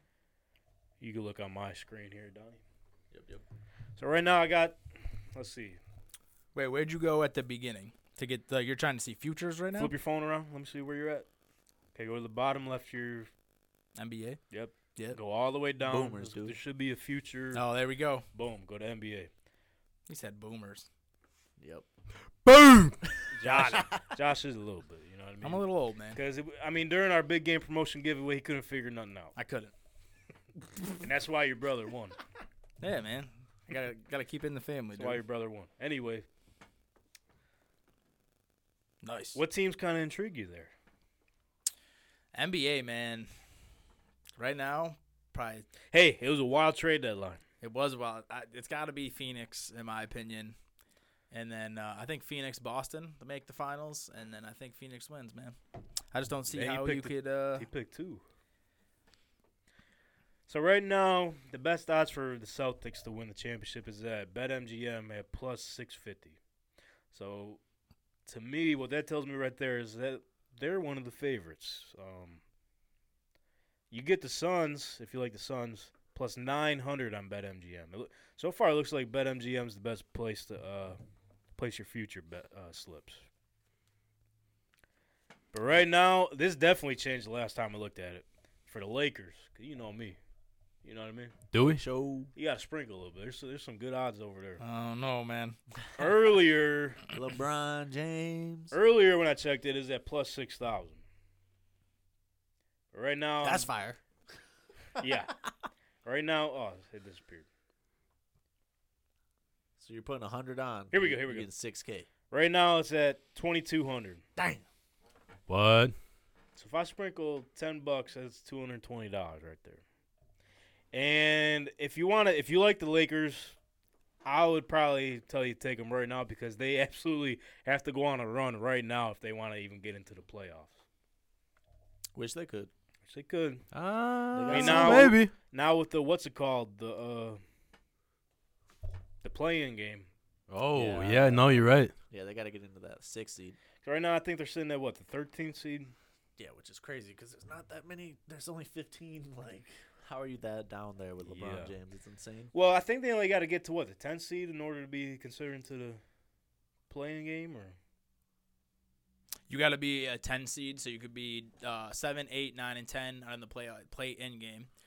You can look on my screen here, Donnie. Yep, yep. So right now I got, let's see, Wait, where'd you go at the beginning to get? Like, you're trying to see futures right now? flip your phone around. Let me see where you're at. Okay, go to the bottom left. Your NBA. Yep. Yep. go all the way down. Boomers, There's- dude. There should be a future. Oh, there we go. Boom. Go to NBA. He said boomers. Yep. Boom. Josh, Josh is a little bit. You know what I mean? I'm a little old, man. Because I mean, during our big game promotion giveaway, he couldn't figure nothing out, I couldn't. and that's why your brother won. Yeah, man. I gotta gotta keep it in the family, That's why your dude. brother won. Anyway, Nice. what teams kind of intrigue you there? NBA, man. Right now, probably Hey, it was a wild trade deadline. It was wild. I, it's got to be Phoenix, in my opinion. And then uh, I think Phoenix, Boston to make the finals, and then I think Phoenix wins, man. I just don't see Man, you how you picked could. Uh, He picked two. So right now, the best odds for the Celtics to win the championship is at BetMGM at plus six fifty. So, to me, what that tells me right there is that they're one of the favorites. Um, You get the Suns if you like the Suns plus 900 on BetMGM. It loo- so far, it looks like BetMGM's the best place to uh, place your future bet uh, slips. But right now, this definitely changed the last time I looked at it for the Lakers. 'cause you know me, you know what I mean. Do we? Show. You got to sprinkle a little bit. There's there's some good odds over there. Oh no, man. Earlier, LeBron James. earlier when I checked it, is at plus six thousand. Right now, That's fire. yeah. Right now, oh, it disappeared. So you're putting hundred on. Here we go, here we You're go. Getting six k. Right now, it's at twenty two hundred. Dang. What? So if I sprinkle ten bucks, that's two hundred twenty dollars right there. And if you want to, if you like the Lakers, I would probably tell you to take them right now because they absolutely have to go on a run right now if they want to even get into the playoffs. Wish they could. Which they could. Ah, I mean, now- maybe. Now with the what's it called the uh the playing game. Oh Yeah. yeah. no, you're right. Yeah, they got to get into that six seed. So right now, I think they're sitting at what the 13th seed. Yeah, which is crazy because there's not that many. There's only 15. Like, how are you that down there with LeBron Yeah. James? It's insane. Well, I think they only got to get to what the 10th seed in order to be considered into the playing game, or You got to be a 10 seed, so you could be uh, 7, 8, 9, and 10 on the play uh, play in game.